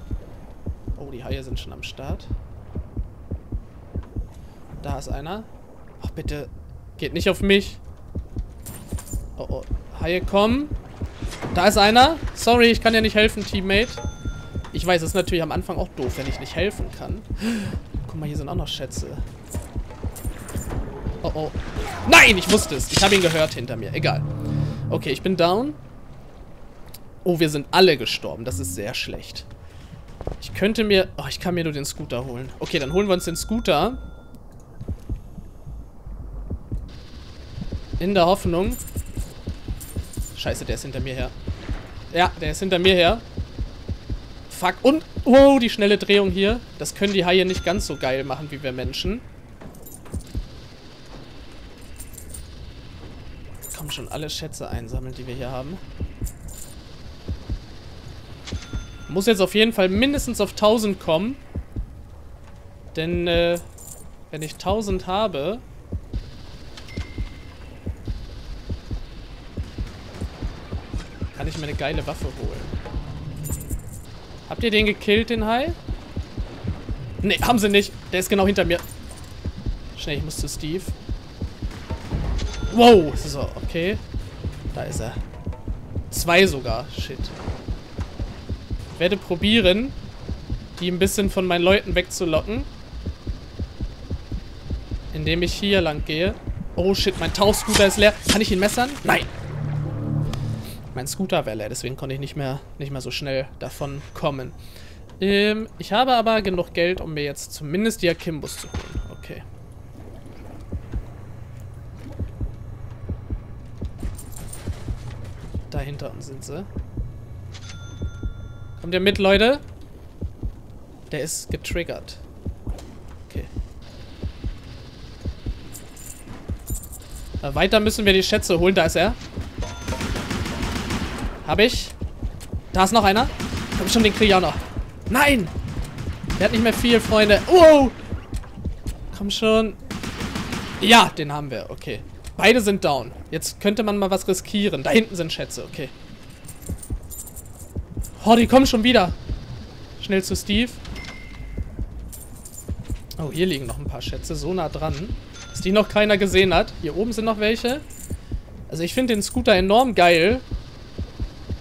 Oh, die Haie sind schon am Start. Da ist einer. Ach, bitte. Geht nicht auf mich. Oh, oh. Haie kommen. Da ist einer. Sorry, ich kann ja nicht helfen, Teammate. Ich weiß, es ist natürlich am Anfang auch doof, wenn ich nicht helfen kann. Guck mal, hier sind auch noch Schätze. Oh, oh. Nein, ich wusste es. Ich habe ihn gehört hinter mir. Egal. Okay, ich bin down. Oh, wir sind alle gestorben. Das ist sehr schlecht. Ich könnte mir... Oh, ich kann mir nur den Scooter holen. Okay, dann holen wir uns den Scooter. In der Hoffnung, Scheiße, der ist hinter mir her. Ja, der ist hinter mir her. Fuck. Und, wow, die schnelle Drehung hier. Das können die Haie nicht ganz so geil machen wie wir Menschen. Komm schon, alle Schätze einsammeln, die wir hier haben. Muss jetzt auf jeden Fall mindestens auf 1000 kommen. Denn, äh, wenn ich 1000 habe, kann ich mir eine geile Waffe holen. Habt ihr den gekillt, den Hai? Ne, haben sie nicht. Der ist genau hinter mir. Schnell, ich muss zu Steve. Wow, so, okay. Da ist er. Zwei sogar. Shit. Ich werde probieren, die ein bisschen von meinen Leuten wegzulocken. Indem ich hier lang gehe. Oh shit, mein Tauchscooter ist leer. Kann ich ihn messern? Nein. Mein Scooter wäre leer, deswegen konnte ich nicht mehr, nicht mehr so schnell davon kommen. Ähm, ich habe aber genug Geld, um mir jetzt zumindest die Akimbus zu holen. Okay. Da hinter uns sind sie. Kommt ihr mit, Leute? Der ist getriggert. Okay. weiter müssen wir die Schätze holen. Da ist er. Hab ich. Da ist noch einer. Komm schon, den kriege ich auch noch. Nein! Der hat nicht mehr viel, Freunde. Wow! Komm schon. Ja, den haben wir. Okay. Beide sind down. Jetzt könnte man mal was riskieren. Da hinten sind Schätze. Okay. Oh, die kommen schon wieder. Schnell zu Steve. Oh, hier liegen noch ein paar Schätze. So nah dran. Dass die noch keiner gesehen hat. Hier oben sind noch welche. Also ich finde den Scooter enorm geil.